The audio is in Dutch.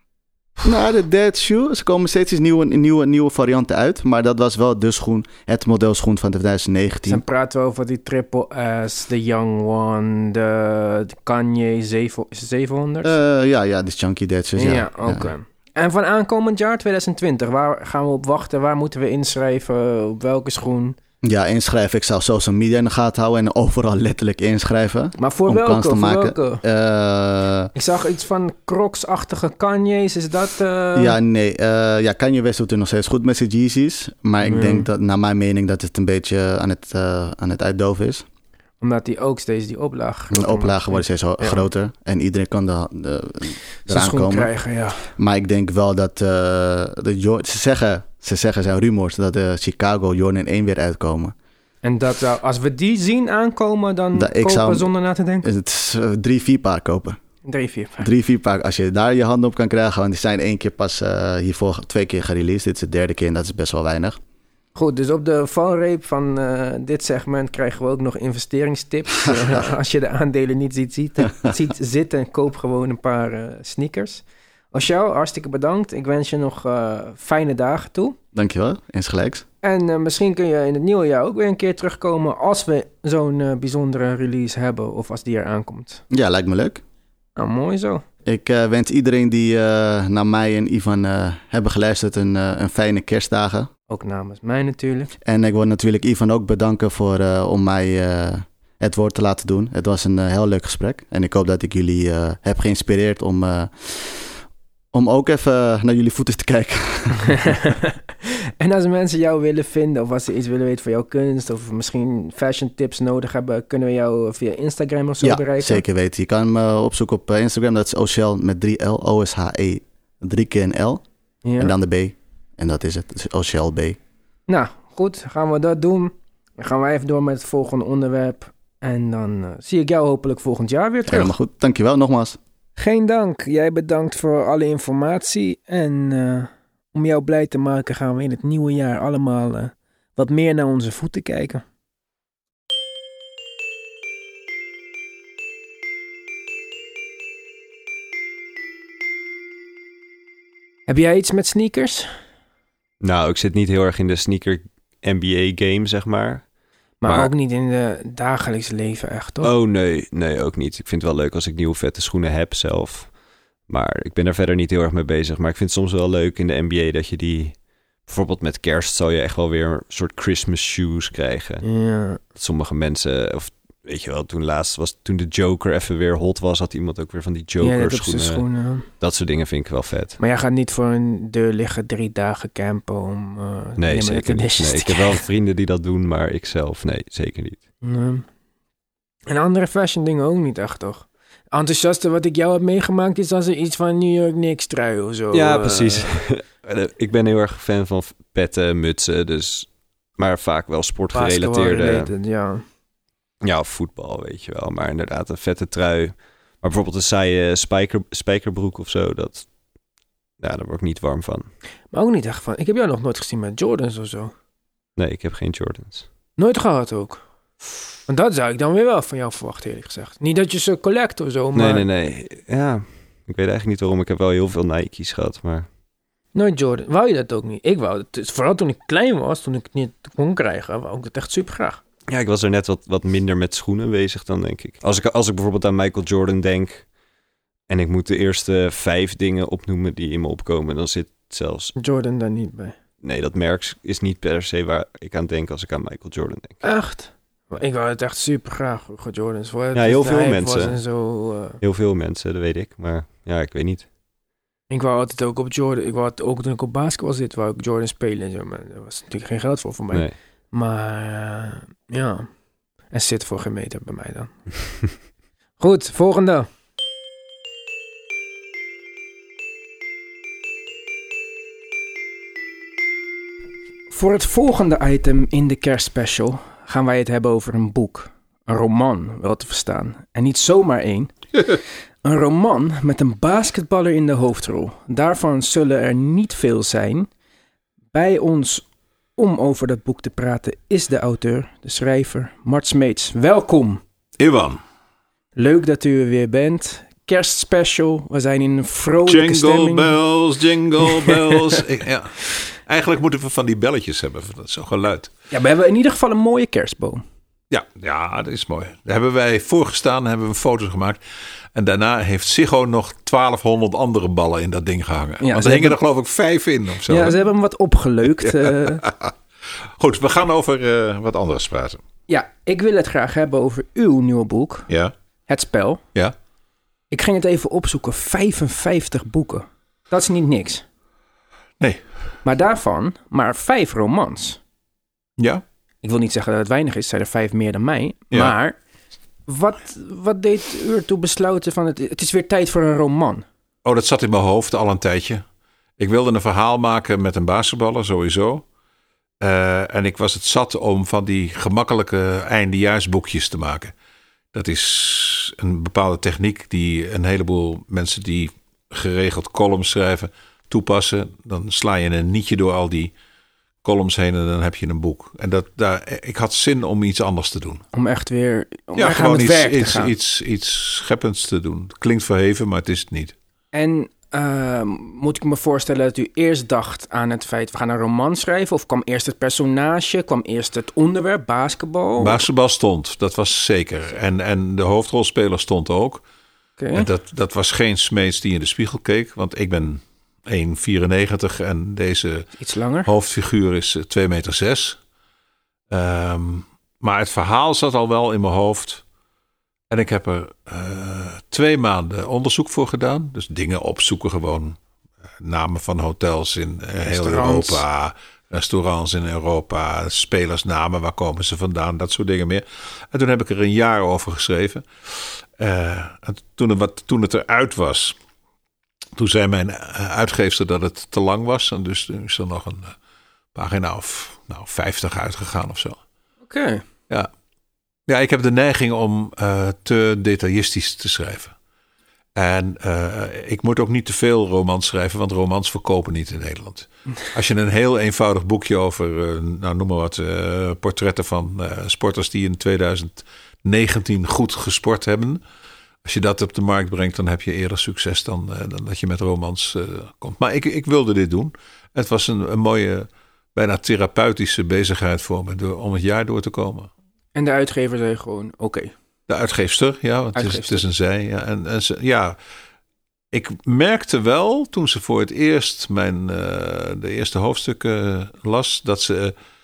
Nou, de dead shoe. Ze komen steeds eens nieuwe, nieuwe, nieuwe varianten uit. Maar dat was wel de schoen, het modelschoen van 2019. Dan praten we over die Triple S, de Young One, de, de Kanye 7 700. Eh, ja, ja, de chunky dead shoes. Dus Ja, ja, oké. En van aankomend jaar 2020, waar gaan we op wachten? Waar moeten we inschrijven? Op welke schoen? Ja, inschrijven. Ik zou social media in de gaten houden en overal letterlijk inschrijven. Maar voor Om welke? kans te Voor maken. welke? Eh, Ik zag iets van Crocs-achtige Kanye's. Is dat... eh, ja, nee. eh ja, Kanye West doet het nog steeds goed met zijn Yeezys. Maar ik Ja. denk dat, naar mijn mening, dat het een beetje aan het, eh, aan het uitdoven is. Omdat die ook steeds die oplaag... De oplagen worden steeds ho- Ja. groter en iedereen kan de, de, Ze eraan schoen komen. krijgen, ja. Maar ik denk wel dat eh, de Jo- ze zeggen, ze zeggen, zijn rumors dat de Chicago Jordan 1 weer uitkomen. En dat zou- als we die zien aankomen, dan Da- ik kopen zou- Eh, zonder na te denken. Dus Het is eh, drie, vier paar kopen. Drie, vier, vijf. Drie, vier paar. Als je daar je handen op kan krijgen, want die zijn één keer pas eh, hiervoor twee keer gereleased. Dit is de derde keer en dat is best wel weinig. Goed, dus op de valreep van eh, dit segment krijgen we ook nog investeringstips. Eh, als je de aandelen niet ziet, ziet, ziet zitten, koop gewoon een paar eh, sneakers. Oshel, hartstikke bedankt. Ik wens je nog eh, fijne dagen toe. Dankjewel, insgelijks. En eh, misschien kun je in het nieuwe jaar ook weer een keer terugkomen als we zo'n eh, bijzondere release hebben of als die er aankomt. Ja, lijkt me leuk. Nou, mooi zo. Ik eh, wens iedereen die eh, naar mij en Ivan eh, hebben geluisterd een, eh, een fijne kerstdagen. Ook namens mij natuurlijk. En ik wil natuurlijk Ivan ook bedanken voor, eh, om mij eh, het woord te laten doen. Het was een eh, heel leuk gesprek. En ik hoop dat ik jullie eh, heb geïnspireerd om, eh, om ook even naar jullie voeten te kijken. en als mensen jou willen vinden of als ze iets willen weten van jouw kunst of misschien fashion tips nodig hebben, kunnen we jou via Instagram of zo ja, bereiken? zeker weten. Je kan me opzoeken op eh, Instagram. Dat is Oshel met 3L, O-S-H-E, E, drie keer een L. Ja. En dan de B. En dat is het. Dus Oshel B. Nou, goed, gaan we dat doen. Dan gaan wij even door met het volgende onderwerp. En dan eh, zie ik jou hopelijk volgend jaar weer terug. Helemaal goed. Dankjewel nogmaals. Geen dank. Jij bedankt voor alle informatie. En eh, om jou blij te maken gaan we in het nieuwe jaar allemaal eh, wat meer naar onze voeten kijken. Heb jij iets met sneakers? Nou, ik zit niet heel erg in de sneaker NBA game, zeg maar. Maar, Maar- ook niet in het dagelijks leven echt, toch? Oh nee, nee, ook niet. Ik vind het wel leuk als ik nieuwe vette schoenen heb zelf. Maar ik ben er verder niet heel erg mee bezig. Maar ik vind het soms wel leuk in de NBA dat je die... Bijvoorbeeld met kerst zal je echt wel weer een soort Christmas shoes krijgen. Ja. Dat sommige mensen, of weet je wel, toen laatst was... Toen de Joker even weer hot was, had iemand ook weer van die ja, Joker dat op zijn schoenen. schoenen. Dat soort dingen vind ik wel vet. Maar jij gaat niet voor een deur liggen drie dagen campen om... eh, Nee, limited zeker niet. editions te Nee, ik heb wel vrienden die dat doen, maar ik zelf, nee, zeker niet. Nee. En andere fashion dingen ook niet echt, toch? Enthousiaste wat ik jou heb meegemaakt is als er iets van New York Knicks trui of zo. Ja, eh, precies. eh, ik ben heel erg fan van petten, mutsen, dus... Maar vaak wel sportgerelateerde... basketball-related, Ja. Ja, of voetbal, weet je wel. Maar inderdaad, een vette trui. Maar bijvoorbeeld een saaie spijker, spijkerbroek of zo, dat... Ja, daar word ik niet warm van. Maar ook niet echt van. Ik heb jou nog nooit gezien met Jordans of zo. Nee, ik heb geen Jordans. Nooit gehad ook. Want dat zou ik dan weer wel van jou verwachten, eerlijk gezegd. Niet dat je ze collect of zo, maar Nee, nee, nee. Ja, ik weet eigenlijk niet waarom. Ik heb wel heel veel Nike's gehad, maar... nooit Jordan. Wou je dat ook niet? Ik wou het. Dus Vooral toen ik klein was, toen ik het niet kon krijgen, wou ik het echt super graag. Ja, ik was er net wat, wat minder met schoenen bezig dan, denk ik. Als, ik. als ik bijvoorbeeld aan Michael Jordan denk... en ik moet de eerste vijf dingen opnoemen die in me opkomen... dan zit zelfs... Jordan daar niet bij. Nee, dat merk is niet per se waar ik aan denk als ik aan Michael Jordan denk. Echt? Maar ik wou het echt super graag, Jordans. Voor het Ja, heel de veel hype mensen. was En zo, eh, Heel veel mensen, dat weet ik. Maar ja, ik weet niet. Ik wou altijd ook op Jordan. Ik wou het ook toen ik op basketbal zit, wou ik Jordan spelen. en zo, maar Daar was natuurlijk geen geld voor voor mij. Nee. Maar eh, ja, en zit voor geen meter bij mij dan. Goed, volgende. Voor het volgende item in de kerstspecial gaan wij het hebben over een boek. Een roman, wel te verstaan. En niet zomaar één. een roman met een basketballer in de hoofdrol. Daarvan zullen er niet veel zijn. Bij ons om over dat boek te praten is de auteur, de schrijver, Mart Smeets. Welkom! Iwan, Leuk dat u er weer bent. Kerstspecial. We zijn in een vrolijke jingle stemming. bells, jingle bells. Ik- ja. Eigenlijk moeten we van die belletjes hebben, van dat zo'n geluid. Ja, we hebben in ieder geval een mooie kerstboom. Ja, ja, dat is mooi. Daar hebben wij voorgestaan, hebben we foto's gemaakt. En daarna heeft Siggo nog 1200 andere ballen in dat ding gehangen. ze Want er hebben- hingen er geloof ik vijf in of zo. Ja, ze hebben hem wat opgeleukt. eh. Goed, we gaan over eh, wat anders praten. ja, ik wil het graag hebben over uw nieuwe boek, Ja, Het Spel. ja. Ik ging het even opzoeken. 55 boeken. Dat is niet niks. Nee. Maar daarvan maar vijf romans. Ja, Ik wil niet zeggen dat het weinig is, zijn er vijf meer dan mij. Ja. Maar wat, wat deed u ertoe besluiten van het, het is weer tijd voor een roman? Oh, dat zat in mijn hoofd al een tijdje. Ik wilde een verhaal maken met een basketballer, sowieso. Eh, en ik was het zat om van die gemakkelijke eindejaarsboekjes te maken. Dat is een bepaalde techniek die een heleboel mensen die geregeld columns schrijven toepassen. Dan sla je een nietje door al die columns heen en dan heb je een boek. En dat, daar, ik had zin om iets anders te doen. Om echt weer om ja, echt aan gewoon het iets, werk te iets, gaan. iets, iets scheppends te doen. Het klinkt verheven, maar het is het niet. En ehm, moet ik me voorstellen dat u eerst dacht aan het feit... we gaan een roman schrijven? Of kwam eerst het personage? Kwam eerst het onderwerp, basketbal? Basketbal stond, dat was zeker. En, en de hoofdrolspeler stond ook. Oké. En dat, dat was geen smeets die in de spiegel keek, want ik ben 1,94 en deze Iets Oh. langer. hoofdfiguur is eh, 2,6 meter. Ehm, maar het verhaal zat al wel in mijn hoofd. En ik heb er eh, twee maanden onderzoek voor gedaan. Dus dingen opzoeken gewoon. Eh, Namen van hotels in eh, heel Restaurants. Europa. Restaurants in Europa. Spelersnamen, waar komen ze vandaan? Dat soort dingen meer. En toen heb ik er een jaar over geschreven. Eh, en toen, er wat, toen het eruit was, toen zei mijn eh, uitgeefster dat het te lang was. En dus toen is er nog een eh, pagina of nou, 50 uitgegaan of zo. Oké. Ja, ik heb de neiging om eh, te detailistisch te schrijven. En eh, ik moet ook niet te veel romans schrijven, want romans verkopen niet in Nederland. Als je een heel eenvoudig boekje over, eh, nou noem maar wat, eh, portretten van eh, sporters die in 2019 goed gesport hebben. Als je dat op de markt brengt, dan heb je eerder succes dan, eh, dan dat je met romans eh, komt. Maar ik, ik wilde dit doen. Het was een, een mooie, bijna therapeutische bezigheid voor me door, om het jaar door te komen. En de uitgever zei gewoon, oké. De uitgeefster, ja, want het is, het Uitgeefster. is een zij. Ja. En, en ze, ja, ik merkte wel toen ze voor het eerst mijn, eh, de eerste hoofdstukken las, dat ze,